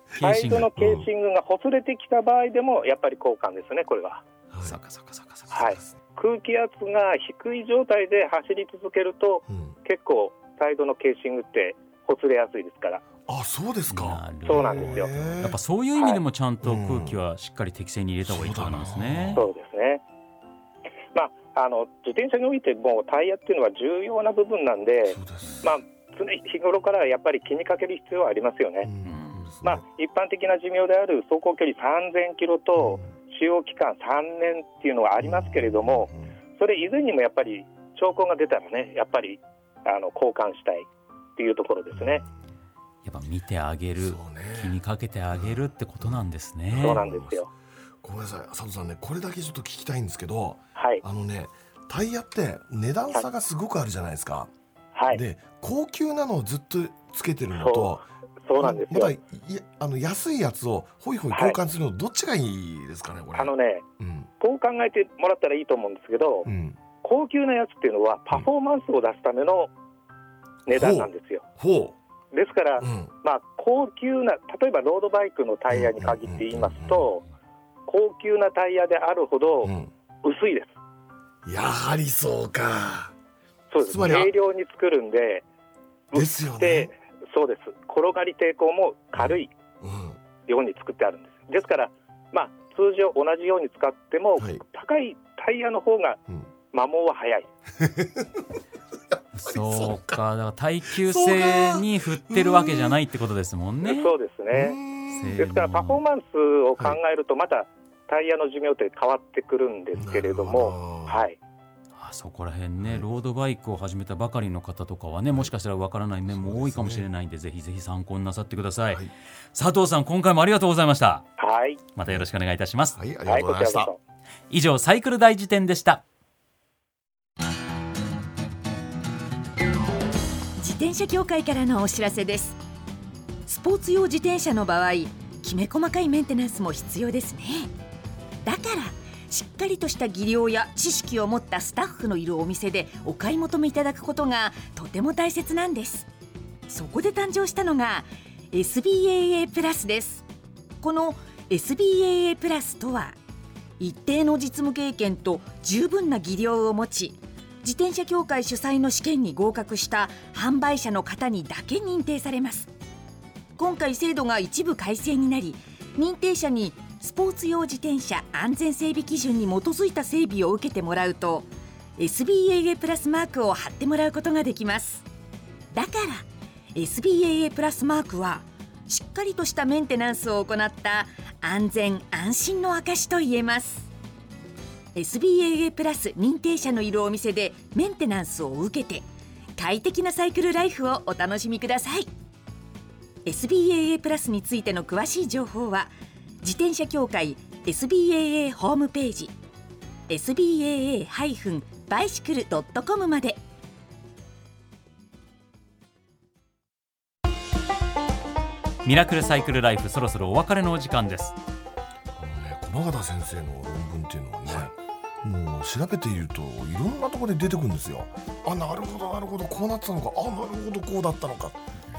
サイーシング。ドのケーシングがほつれてきた場合でもやっぱり交換ですねこれははいそうかそうかそうかそうか。はい空気圧が低い状態で走り続けるとうん結構サイドのケーシングってほつれやすいですからあそうですか。そうなんですよ。やっぱそういう意味でもちゃんと空気はしっかり適正に入れた方がいいとなんですね。そうですね。まああの自転車においてもタイヤっていうのは重要な部分なんでそうです。まあ常日頃からやっぱり気にかける必要はありますよね、うんまあ一般的な寿命である走行距離3000キロと使用期間3年っていうのはありますけれども、うん。それ以前にもやっぱり兆候が出たらね、やっぱりあの交換したいっていうところですね。やっぱ見てあげるね。気にかけてあげるってことなんですね。そうなんですよ。ごめんなさい。佐藤さんねこれだけちょっと聞きたいんですけどはい、あのねタイヤって値段差がすごくあるじゃないですか、はい、で高級なのをずっとつけてるのとそうなんですよ。まだいあの安いやつをホイホイ交換するのどっちがいいですかねこれ。あのね、うん。こう考えてもらったらいいと思うんですけど、うん。高級なやつっていうのはパフォーマンスを出すための値段なんですよ。ほですから、うん。まあ、高級な例えばロードバイクのタイヤに限って言いますと、高級なタイヤであるほどうん。薄いです。やはりそうか。そうです。つまり軽量に作るんで、ですよね。でそうです。転がり抵抗も軽いうん。ように作ってあるんです。ですから、まあ、通常同じように使っても、はい。高いタイヤの方がうん。摩耗は早い。そうか。だから耐久性に振ってるわけじゃないってことですもんね。そうですうね。んですからパフォーマンスを考えるとまたタイヤの寿命って変わってくるんですけれども、はい、あそこら辺ねロードバイクを始めたばかりの方とかはねもしかしたらわからない面も多いかもしれないんでぜひぜひ参考になさってください、はい。佐藤さん今回もありがとうございました。はい、またよろしくお願いいたします。はいありがはい、とうございました。こちらこ以上サイクル大辞典でした転車協会からのお知らせです。スポーツ用自転車の場合きめ細かいメンテナンスも必要ですね。だからしっかりとした技量や知識を持ったスタッフのいるお店でお買い求めいただくことがとても大切なんです。そこで誕生したのが SBAA プラスです。この SBAA プラスとは一定の実務経験と十分な技量を持ち自転車協会主催の試験に合格した販売者の方にだけ認定されます。今回制度が一部改正になり認定者にスポーツ用自転車安全整備基準に基づいた整備を受けてもらうと SBAA プラスマークを貼ってもらうことができます。だから SBAA プラスマークはしっかりとしたメンテナンスを行った安全安心の証と言えます。SBAA プラス認定者のいるお店でメンテナンスを受けて快適なサイクルライフをお楽しみください。SBAA プラスについての詳しい情報は自転車協会 SBAA ホームページ SBAA-bicycle.com まで。ミラクルサイクルライフそろそろお別れのお時間です。あのね駒形先生の論文っていうのはね、もう調べているといろんなところで出てくるんですよ。あなるほどなるほど。こうなってたのか。あなるほどこうだったのか。